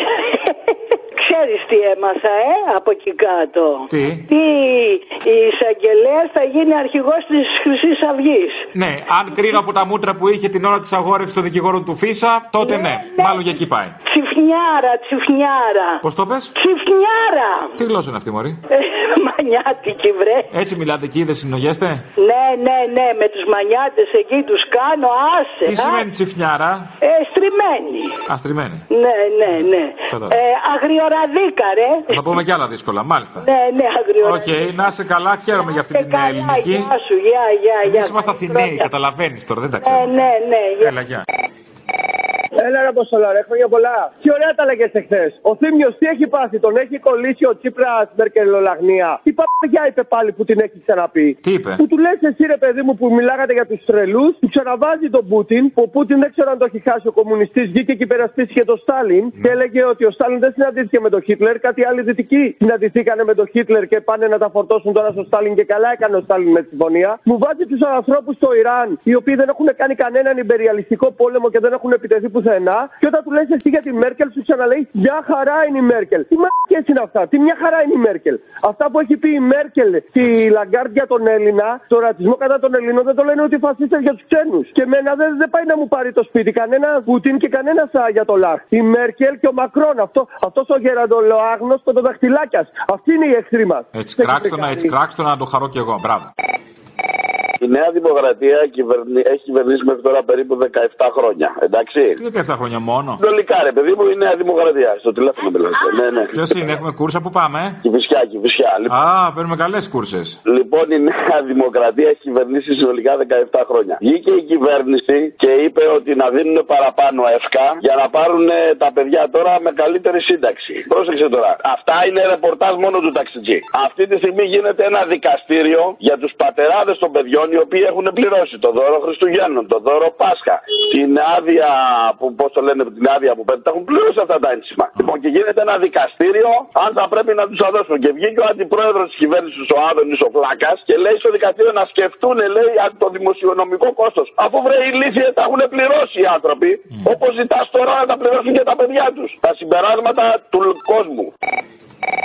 Ξέρεις τι έμαθα, ε, από εκεί κάτω. Τι. Τι, η εισαγγελέα θα γίνει αρχηγός της Χρυσής Αυγής. Ναι, αν κρίνω από τα μούτρα που είχε την ώρα τη αγόρευση των δικηγόρων του Φίσα, τότε ναι, μάλλον για εκεί πάει. Τσιφνιάρα, τσιφνιάρα. Πώ το πε, Τσιφνιάρα. τι γλώσσα είναι αυτή, Μωρή. Ε, Μανιάτικη, βρε. Έτσι μιλάτε εκεί, δεν συνογέστε. Ναι, ναι, ναι, με τους μανιάτες εκεί τους κάνω, άσε. Τι α. σημαίνει τσιφνιάρα, Ε, στριμμένη. αστριμένη. Ναι, ναι, ναι. Κατάλαβα. Ε, αγριοραδίκα, ρε. Θα πούμε κι άλλα δύσκολα, μάλιστα. Ναι, ναι, Οκ, αγριοραδίκα. να είσαι καλά, χαίρομαι για αυτή Ε, την καλά, ε, ελληνική. Γεια σου, γεια, γεια, γεια. Εμεί είμαστε Αθηναίοι, καταλαβαίνει τώρα, δεν τα Ναι, ξέρω. ναι, ναι, γεια. Έλα, γεια. Έλα ρε Αποστολά, ρε, χρόνια πολλά. Τι ωραία τα λέγες εχθές. Ο Θήμιος τι έχει πάθει, τον έχει κολλήσει ο Τσίπρας Μερκελολαγνία. Τι παπαγιά είπε πάλι που την έχει ξαναπεί. Τι είπε? Που του λες εσύ ρε παιδί μου που μιλάγατε για τους τρελούς, του ξαναβάζει τον Πούτιν, που ο Πούτιν δεν ξέρω αν το έχει χάσει ο κομμουνιστής, βγήκε και υπερασπίστηκε τον Στάλιν και έλεγε ότι ο Στάλιν δεν συναντήθηκε με τον Χίτλερ, κάτι άλλοι δυτικοί συναντηθήκανε με τον Χίτλερ και πάνε να τα φορτώσουν τώρα στο Στάλιν και καλά έκανε ο Στάλιν με τη συμφωνία. Μου βάζει του ανθρώπου στο Ιράν, οι οποίοι δεν έχουν κάνει κανέναν υπεριαλιστικό πόλεμο και δεν έχουν επιτεθεί που πουθενά. Και όταν του λε εσύ για τη Μέρκελ, σου ξαναλέει Μια χαρά είναι η Μέρκελ. Τι μαλακίε είναι αυτά, τι μια χαρά είναι η Μέρκελ. Αυτά που έχει πει η Μέρκελ και η Λαγκάρντ για τον Έλληνα, το ρατσισμό κατά των Ελλήνων δεν το λένε ότι φασίστε για του ξένου. Και εμένα δεν δεν πάει να μου πάρει το σπίτι κανένα Πουτίν και κανένα για το Λαχ. Η Μέρκελ και ο Μακρόν, αυτό αυτός ο γεραντολοάγνο πεντοδαχτυλάκια. Αυτή είναι η εχθρή μα. Έτσι κράξτε να, έτσι κράξτε να το χαρώ κι εγώ. Μπράβο. Η Νέα Δημοκρατία κυβερνη- έχει κυβερνήσει μέχρι τώρα περίπου 17 χρόνια. Εντάξει. Τι 17 χρόνια μόνο. Συνολικά, ρε παιδί μου, η Νέα Δημοκρατία. Στο τηλέφωνο μιλάω. Ναι, ναι. Ποιο είναι, έχουμε κούρσα που πάμε. Κυφισιά, κυφισιά. Α, παίρνουμε καλέ κούρσε. Λοιπόν, η Νέα Δημοκρατία έχει κυβερνήσει συνολικά 17 χρόνια. Βγήκε η κυβέρνηση και είπε ότι να δίνουν παραπάνω εύκα για να πάρουν ε, τα παιδιά τώρα με καλύτερη σύνταξη. Πρόσεξε τώρα. Αυτά είναι ρεπορτάζ μόνο του ταξιτζή. Αυτή τη στιγμή γίνεται ένα δικαστήριο για του πατεράδε των παιδιών οι οποίοι έχουν πληρώσει το δώρο Χριστουγέννων, το δώρο Πάσχα, την άδεια που, πώ το λένε, την άδεια που παίρνουν. Τα έχουν πληρώσει αυτά τα ένσημα. Λοιπόν, και γίνεται ένα δικαστήριο αν θα πρέπει να του τα δώσουν. Και βγήκε ο αντιπρόεδρο τη κυβέρνηση, ο Άδωνη, ο Φλάκα, και λέει στο δικαστήριο να σκεφτούν, λέει, αν το δημοσιονομικό κόστο. Αφού βρε η λύση τα έχουν πληρώσει οι άνθρωποι, όπω ζητά τώρα να τα πληρώσουν και τα παιδιά του. Τα συμπεράσματα του κόσμου.